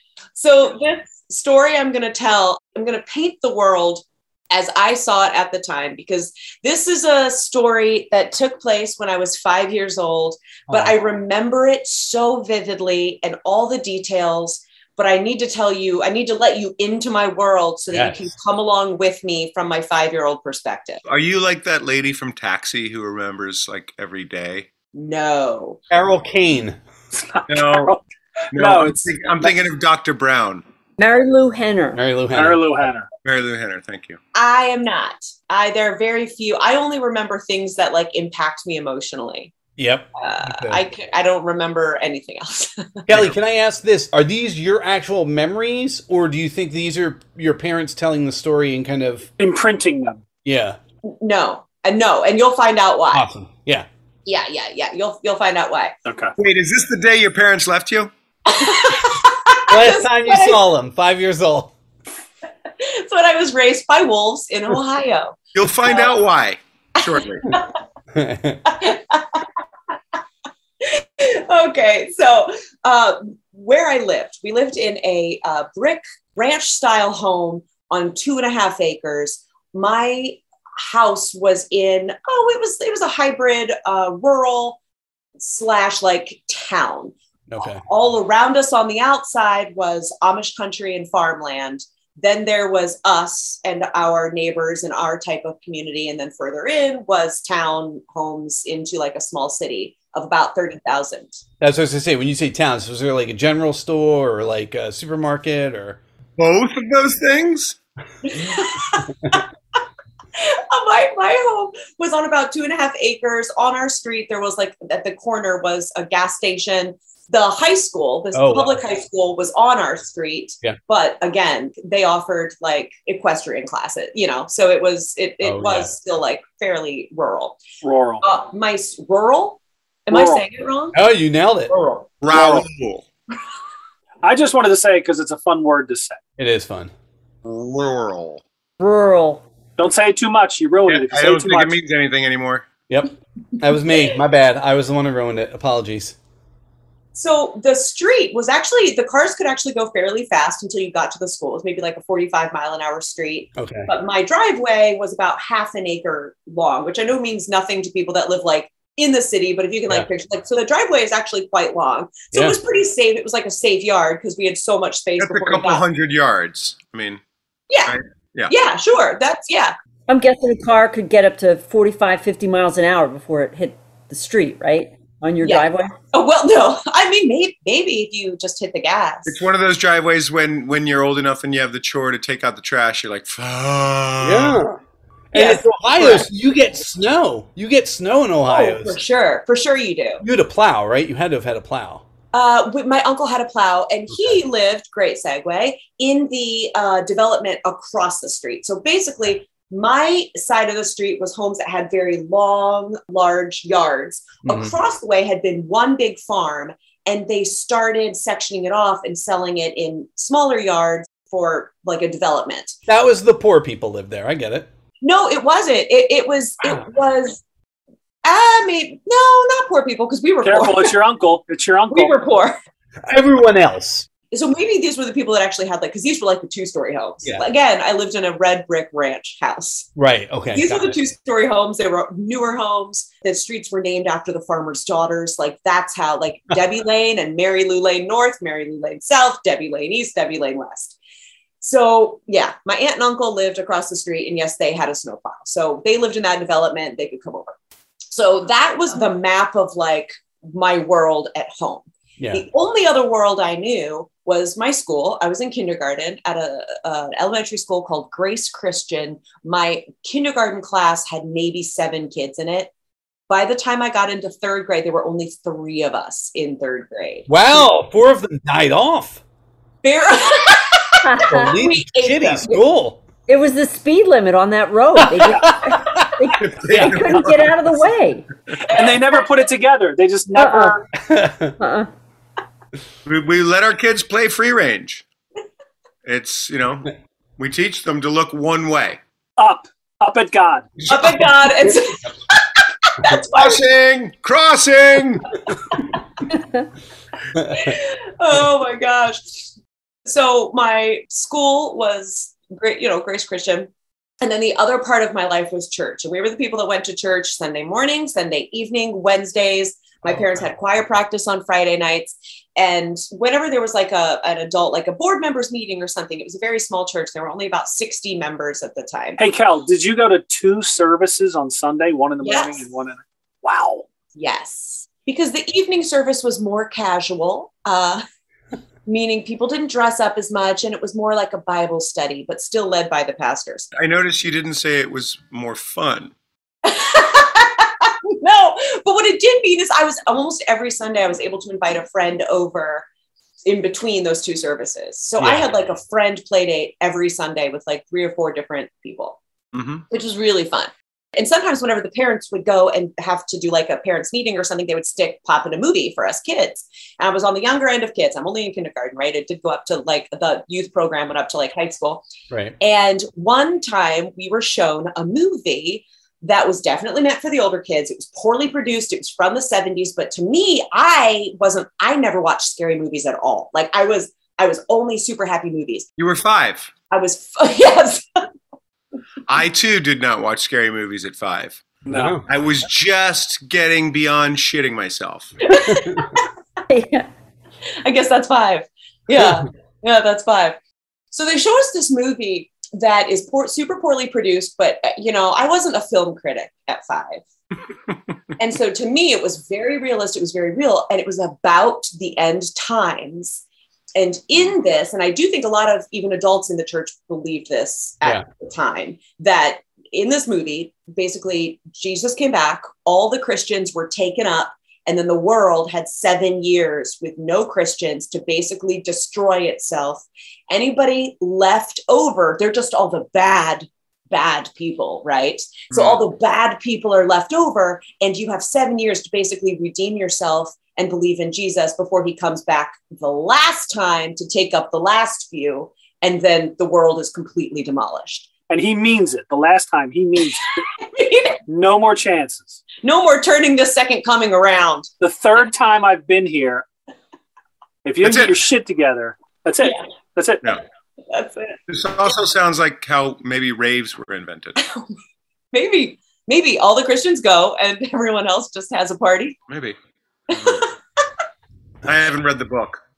So this story I'm going to tell, I'm going to paint the world as I saw it at the time because this is a story that took place when I was 5 years old but I remember it so vividly and all the details. But I need to tell you, I need to let you into my world so that you Yes. can come along with me from my five year old perspective. Are you like that lady from Taxi who remembers like every day? No. Errol Kane. No, No, I'm, it's- think- I'm thinking of Dr. Brown, Mary Lou Henner. Mary Lou Henner. Mary Lou Hanner. Mary Lou Henner. Thank you. I am not. I there are very few. I only remember things that like impact me emotionally. Yep. Uh, Okay. I c- I don't remember anything else. Kelly, can I ask this? Are these your actual memories, or do you think these are your parents telling the story and kind of Imprinting them. yeah? no, and no, and you'll find out why. Awesome. Yeah. Yeah, yeah, yeah. You'll you'll find out why. Okay. Wait, is this the day your parents left you? Last time you saw them, five years old. That's when I was raised by wolves in Ohio. You'll find out why shortly. That's okay, so uh, where I lived, we lived in a uh, brick ranch style home on two and a half acres. My house was in oh, it was it was a hybrid uh, rural slash like town. okay. All around us on the outside was Amish country and farmland. Then there was us and our neighbors and our type of community. And then further in was town homes into like a small city of about 30,000. That's what I was gonna say. When you say towns, was there like a general store or like a supermarket or? Both of those things? Uh, my, my home was on about two and a half acres on our street there was like at the corner was a gas station the high school this Oh, wow. public high school was on our street Yeah. but again they offered like equestrian classes you know so it was it, it Oh, was yeah. still like fairly rural Rural. uh, my s- rural am Rural. i saying it wrong Oh, you nailed it. rural Raoul. I just wanted to say because it's a fun word to say. It is fun. Rural. Rural. Don't say it too much. You ruined it. If you I say don't too think it much- means anything anymore. Yep. That was me. My bad. I was the one who ruined it. Apologies. So the street was actually the cars could actually go fairly fast until you got to the school. It was maybe like a 45 mile an hour street. Okay. But my driveway was about half an acre long, which I know means nothing to people that live like in the city, but if you can like Yeah. picture like so the driveway is actually quite long. So Yeah. it was pretty safe. It was like a safe yard because we had so much space That's a before we couple got. hundred yards. I mean, yeah. right? Yeah. yeah. sure. That's yeah. I'm guessing a car could get up to 45, 50 miles an hour before it hit the street, right? On your Yeah. driveway? Oh well no. I mean maybe maybe if you just hit the gas. it's one of those driveways when when you're old enough and you have the chore to take out the trash, you're like, fuck. Yeah. And Yes, it's Ohio, so you get snow. You get snow in Ohio. Oh, for sure. For sure you do. You had a plow, right? You had to have had a plow. Uh, wi- my uncle had a plow, and he lived great segue in the uh, development across the street. So basically, my side of the street was homes that had very long, large yards. Mm-hmm. Mhm. Across the way had been one big farm, and they started sectioning it off and selling it in smaller yards for like a development. That was the poor people lived there. I get it. No, it wasn't. It, it was. Ah. It was. I mean, no, not poor people because we were Careful, poor. it's your uncle. It's your uncle. we were poor. Everyone else. so maybe these were the people that actually had like because these were like the two story homes. Yeah. Again, I lived in a red brick ranch house. Right. Okay. these were got the it. two story homes. They were newer homes. The streets were named after the farmers' daughters. Like that's how like Debbie Lane and Mary Lou Lane North, Mary Lou Lane South, Debbie Lane East, Debbie Lane West. So yeah, my aunt and uncle lived across the street, and yes, they had a snowplow. So they lived in that development. They could come over. So that was the map of like my world at home. Yeah. The only other world I knew was my school. I was in kindergarten at a, a elementary school called Grace Christian. My kindergarten class had maybe seven kids in it. By the time I got into third grade, there were only three of us in third grade. Wow. Four of them died off. There, Holy ate them. shitty school. it was the speed limit on that road. They, just, they couldn't get out of the way. and they never put it together. They just never. Uh-uh. We, we let our kids play free range. It's you know, we teach them to look one way. Uh-uh. Up. Up at God. oh my God, it's Crossing, crossing. oh my gosh. So my school was great, you know, Grace Christian. And then the other part of my life was church. And we were the people that went to church Sunday morning, Sunday evening, Wednesdays. My parents had choir practice on Friday nights. And whenever there was like a, an adult, like a board members meeting or something, it was a very small church. There were only about 60 members at the time. Hey, Kel, did you go to two services on Sunday? One in the morning Yes. and one in. Wow. Yes, because the evening service was more casual, uh, meaning people didn't dress up as much, and it was more like a Bible study, but still led by the pastors. I noticed you didn't say it was more fun. no, but what it did mean is I was almost every Sunday I was able to invite a friend over in between those two services. So I Yeah. had like a friend play date every Sunday with like three or four different people. Mm-hmm. which was really fun. And sometimes, whenever the parents would go and have to do like a parents' meeting or something, they would stick pop in a movie for us kids. And I was on the younger end of kids. I'm only in kindergarten, right? It did go up to like the youth program went up to like high school. right. And one time we were shown a movie that was definitely meant for the older kids. It was poorly produced. It was from the 70s. But to me, I wasn't, I never watched scary movies at all. Like I was, I was only super happy movies. You were five. I was, yes. I too did not watch scary movies at five. No. I was just getting beyond shitting myself. Yeah. I guess that's five. Yeah. yeah, that's five. So they show us this movie that is poor, super poorly produced, but uh, you know, I wasn't a film critic at five. and so to me, it was very realistic, it was very real, and it was about the end times. And in this, and I do think a lot of even adults in the church believed this at Yeah. the time that in this movie, basically, Jesus came back, all the Christians were taken up, and then the world had seven years with no Christians to basically destroy itself. Anybody left over, they're just all the bad, bad people, right? So all the bad people are left over, and you have seven years to basically redeem yourself and believe in Jesus before he comes back the last time to take up the last few, and then the world is completely demolished. and he means it. The last time he means it. No more chances. no more turning the second coming around. The third time I've been here, if you don't That's get it. your shit together, that's it. Yeah. That's it. That's it. This also sounds like how maybe raves were invented. Maybe, maybe all the Christians go and everyone else just has a party. Maybe. I haven't read the book.